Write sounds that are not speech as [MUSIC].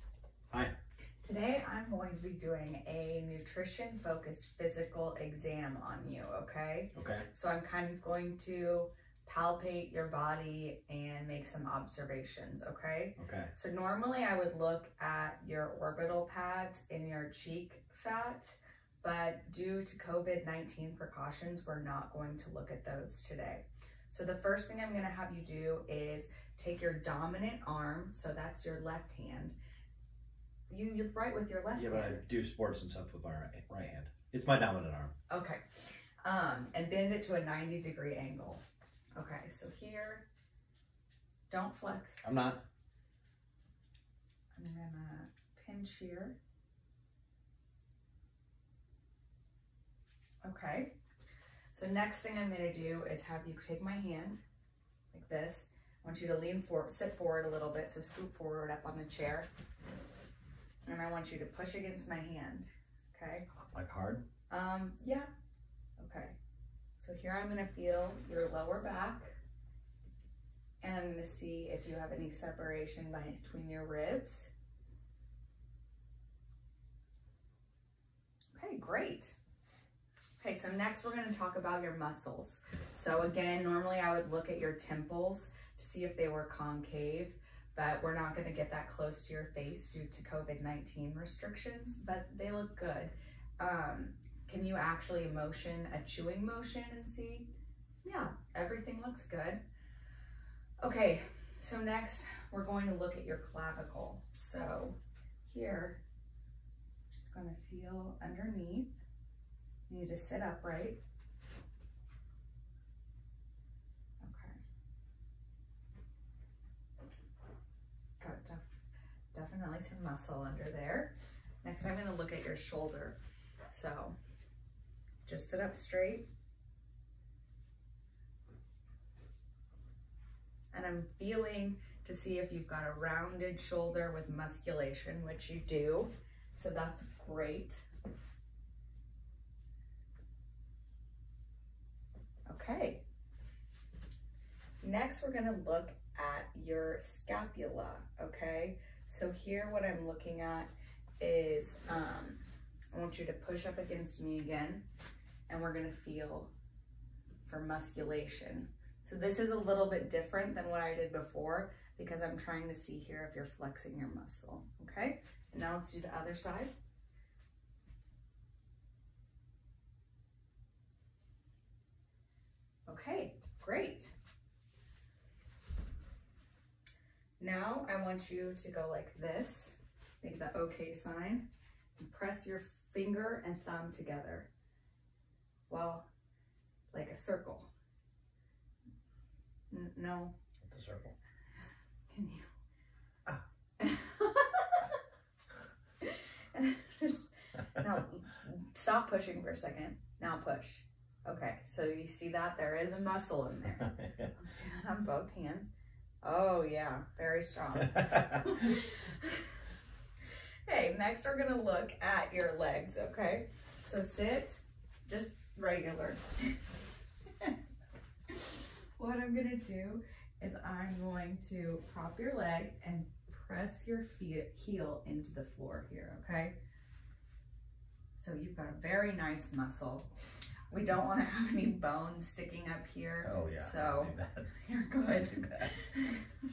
I'm going to be doing a nutrition focused physical exam on you, okay? Okay. So I'm kind of going to palpate your body and make some observations, okay? Okay. So normally I would look at your orbital pads in your cheek fat, but due to COVID-19 precautions, we're not going to look at those today. So the first thing I'm gonna have you do is take your dominant arm, so that's your left hand. You, you write with your left hand. Yeah, but I hand. do sports and stuff with my right, right hand. It's my dominant arm. Okay. Um, and bend it to a 90 degree angle. Okay, so here, don't flex. I'm not. I'm gonna pinch here. Okay. So next thing I'm gonna do is have you take my hand like this. I want you to lean forward, sit forward a little bit. So scoop forward up on the chair. And I want you to push against my hand. Okay. Like hard. Um, yeah. Okay. So here I'm gonna feel your lower back. And I'm gonna see if you have any separation between your ribs. Okay, great. Okay, so next we're gonna talk about your muscles. So again, normally I would look at your temples to see if they were concave, but we're not gonna get that close to your face due to COVID-19 restrictions, but they look good. Um, can you actually motion a chewing motion and see? Yeah, everything looks good. Okay, so next we're going to look at your clavicle. So here, just gonna feel underneath. You need to sit upright. Okay. Got definitely some muscle under there. Next, I'm gonna look at your shoulder. So just sit up straight. And I'm feeling to see if you've got a rounded shoulder with musculation, which you do. So that's great. Okay. Next, we're gonna look at your scapula, okay? So here what I'm looking at is, um, I want you to push up against me again, and we're gonna feel for musculation. So this is a little bit different than what I did before because I'm trying to see here if you're flexing your muscle, okay? And now let's do the other side. Okay, great. Now I want you to go like this, make the okay sign, and press your finger and thumb together. Well, like a circle. N no, It's a circle. can you? Ah. [LAUGHS] Just now, stop pushing for a second. Now push. Okay, so you see that there is a muscle in there. [LAUGHS] Let's do that on both hands. Oh yeah, very strong. [LAUGHS] okay, next we're gonna look at your legs, okay? So sit, just regular. [LAUGHS] what I'm gonna do is I'm going to prop your leg and press your feet, heel into the floor here, okay? So you've got a very nice muscle. We don't wanna have any bones sticking up here. oh yeah. So-. [LAUGHS] You're good.